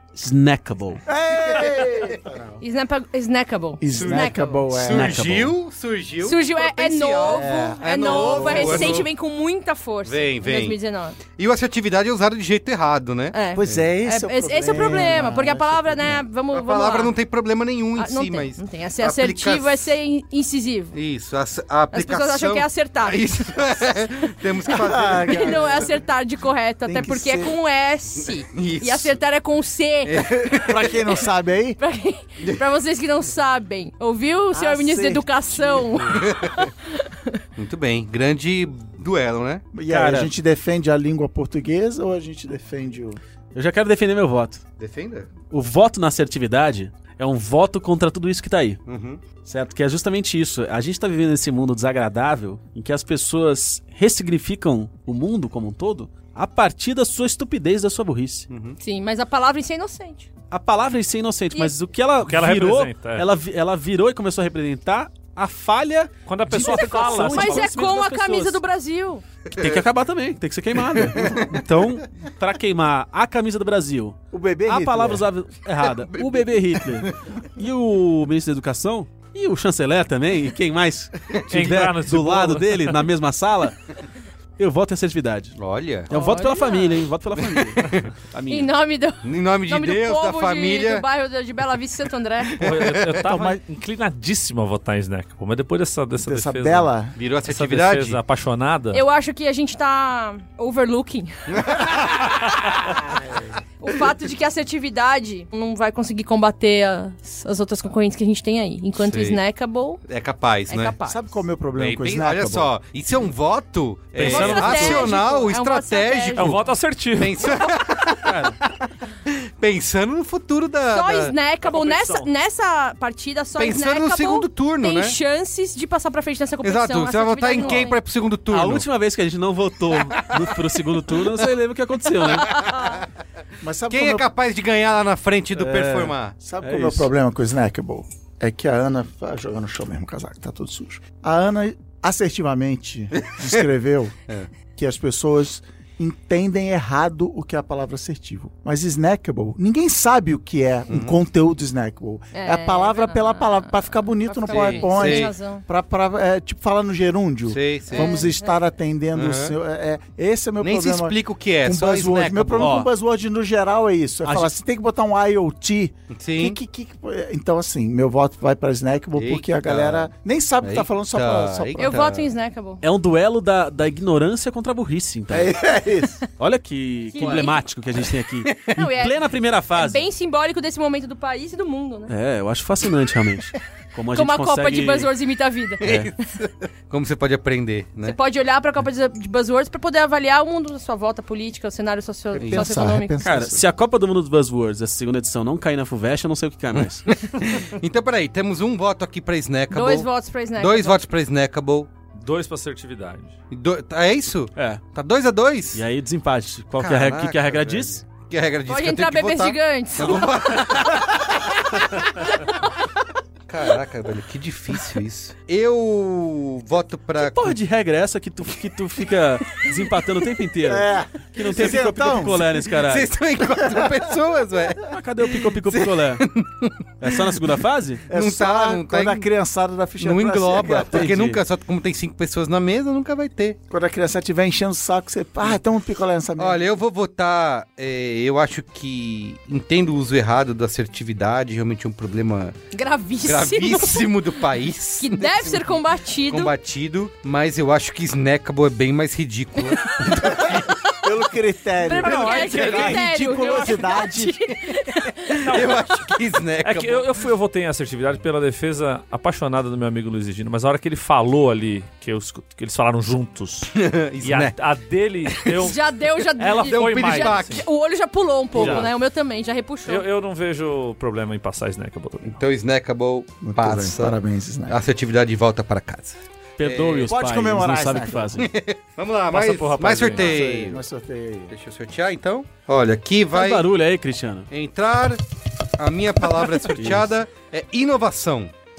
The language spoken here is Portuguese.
Snackable. É. Snap- Snackable. aí. Snackable, é. Surgiu, então, surgiu. Surgiu, é, é Potencial. novo, É, é, é novo, novo, é é recente, novo. vem com muita força. Vem, em vem. 2019. E o assertividade é usado de jeito errado, né? É. Pois é, É, esse é, o esse, esse é o problema, porque a palavra, né, vamos, A vamos palavra lá. não tem problema nenhum em Ah, si, não tem, mas. Não tem, é ser assertivo, é ser in- incisivo. Isso, a, a As aplicação. pessoas acham que é acertar. Isso, é. Temos que Ah, fazer. E não é acertar de correto, Tem até que porque ser. é com S. Isso. E acertar é com C. Pra quem não sabe aí, Pra, quem- pra vocês que não sabem, ouviu, senhor ministro da Assertivo. Educação? Muito bem, grande duelo, né? e aí, Cara. a gente defende a língua portuguesa ou a gente defende o... Eu já quero defender meu voto. Defenda. O voto na assertividade é um voto contra tudo isso que tá aí. Uhum. Certo? Que é justamente isso. A gente tá vivendo esse mundo desagradável em que as pessoas ressignificam o mundo como um todo a partir da sua estupidez, da sua burrice. Uhum. Sim, mas a palavra em si é inocente. A palavra em si é inocente, E- mas o que ela, que ela virou, representa, é. ela, vi- ela virou e começou a representar a falha Quando a pessoa Mas é fala, fácil, essa Mas palavra é em cima com das a camisa pessoas. do Brasil. que tem que acabar também, tem que ser queimada. então, pra queimar a camisa do Brasil, O bebê a Hitler? palavra usada errada, o bebê Hitler e o ministro da Educação e o chanceler também, e quem mais tiver Entrar nesse do bolo. lado dele, na mesma sala, eu voto em assertividade. Olha. Eu voto pela Olha. família, hein? Voto pela família. A minha. Em nome do, Em nome de nome do Deus, povo da de- do família. bairro de, de Bela Vista e Santo André. Porra, eu, Então, eu tava inclinadíssimo a votar em Snack, pô, mas depois dessa, dessa, Dessa defesa, bela... Virou essa assertividade? defesa apaixonada, Eu acho que a gente tá overlooking. o fato de que a assertividade não vai conseguir combater as, as outras concorrentes que a gente tem aí. Enquanto o Sei. snackable É capaz, é né? capaz. Sabe qual é o meu problema Bem, com o bem, Snackable? olha só, isso é um voto é, Pensando no racional, futuro. É um voto estratégico. é um voto assertivo. Pensa- Pensando no futuro da. Só da- snackable, da nessa, competição. nessa partida, só Pensando snackable no segundo turno, tem então, né? chances de passar pra frente nessa competição. Exato, você vai votar em Assertividade quem não. pra ir pro segundo turno? A última vez que a gente não votou no, pro segundo turno, você lembra o que aconteceu, né? Mas sabe Quem é qual é o meu- capaz de ganhar lá na frente do performar? Sabe É qual é o meu isso. problema com o Snackable? É que a Ana... Vai jogar no chão mesmo o casaco, tá todo É. sujo. A Ana assertivamente descreveu que as pessoas entendem errado o que é a palavra assertivo. Mas snackable, ninguém sabe o que é Uhum. um conteúdo snackable. É, a palavra pela palavra, pra ficar bonito Pra no ficar- Sim, PowerPoint, sim. é. Tem razão. pra, pra, é, tipo falar no gerúndio. Sei, sei. Vamos estar atendendo Uhum. o seu. é, é, esse é o meu Nem problema. se explica o que é, com só buzzword. snackable. Meu problema Ó, com buzzword no geral é isso. É A falar, você tem que botar um IoT. Sim. Que- que- que- então, assim, meu voto vai pra snackable porque a Eita. galera nem sabe o que tá Eita, falando só pra. Só pra... eita. Eu voto em Snackable. É um duelo da, da ignorância contra a burrice, então. É isso. Olha que, que Que- emblemático que a gente tem aqui. Não, e em é- plena primeira fase. Bem simbólico desse momento do país e do mundo, né? É, eu acho fascinante, realmente. Como a Como gente a Copa consegue... de Buzzwords imita a vida. É. Como você pode aprender, Você né? pode olhar pra Copa de de Buzzwords pra poder avaliar o mundo da sua volta, a política, o cenário socio- Pensar, socioeconômico. repensar. Cara, se a Copa do Mundo dos Buzzwords, essa segunda edição, não cair na FUVEST, eu não sei o que cai mais. Então, peraí, temos um voto aqui pra Snackable. Dois votos né, pra Snackable. Dois votos pra Snackable. Dois pra assertividade. E do- tá- É isso? é. Tá 2 a 2 E aí, desempate. Qual que é a regra, que, que a regra diz? Que a regra diz Pode que eu entrar tenho que bebês votar. gigantes. Eu vou votar. Caraca, velho, que difícil isso. Eu voto pra. Porra de regra é essa que tu, que tu fica desempatando o tempo inteiro? É. Que não tem Vocês então- pico-pico-picolé nesse caralho. Vocês estão em quatro pessoas, velho. Mas cadê o pico-pico-picolé? É só na segunda fase? É não só tá, não tá quando em- a criançada da ficha Não pra- engloba, entendi. porque nunca, só como tem cinco pessoas na mesa, nunca vai ter. né? Quando a criançada estiver enchendo o saco, você. Ah, toma um picolé nessa merda. Olha, eu vou votar. eh, eu acho que entendo o uso errado da assertividade, realmente é um problema Gravíssimo. gravíssimo do país. Que deve ser combatido. combatido, mas eu acho que Snackable é bem mais ridículo. Pelo critério. Pelo é Pelo critério, critério. Ridiculosidade. eu acho que É Snackable. que eu, eu fui, eu votei em assertividade pela defesa apaixonada do meu amigo Luiz Egino, mas na hora que ele falou ali, que, eu escu- que eles falaram juntos, e a, Snack. a dele deu. Já deu, já Ela já- Deu foi um mais. piripaque. assim. O olho já pulou um pouco, Já. né? O meu também, já repuxou. Eu, eu não vejo problema em passar É snackable. Então Snackable Muito bem, passa. Parabéns, Snack. A assertividade volta para casa. Perdoe os Pode pais, comemorar, eles não sabem Isaac. o que fazem. Vamos lá, Passa mais, pro rapazinho. mais Sei, sorteio. Mas sorteio aí. Deixa eu sortear então. Olha, aqui Faz vai barulho aí, Cristiano. entrar. A minha palavra sorteada é inovação.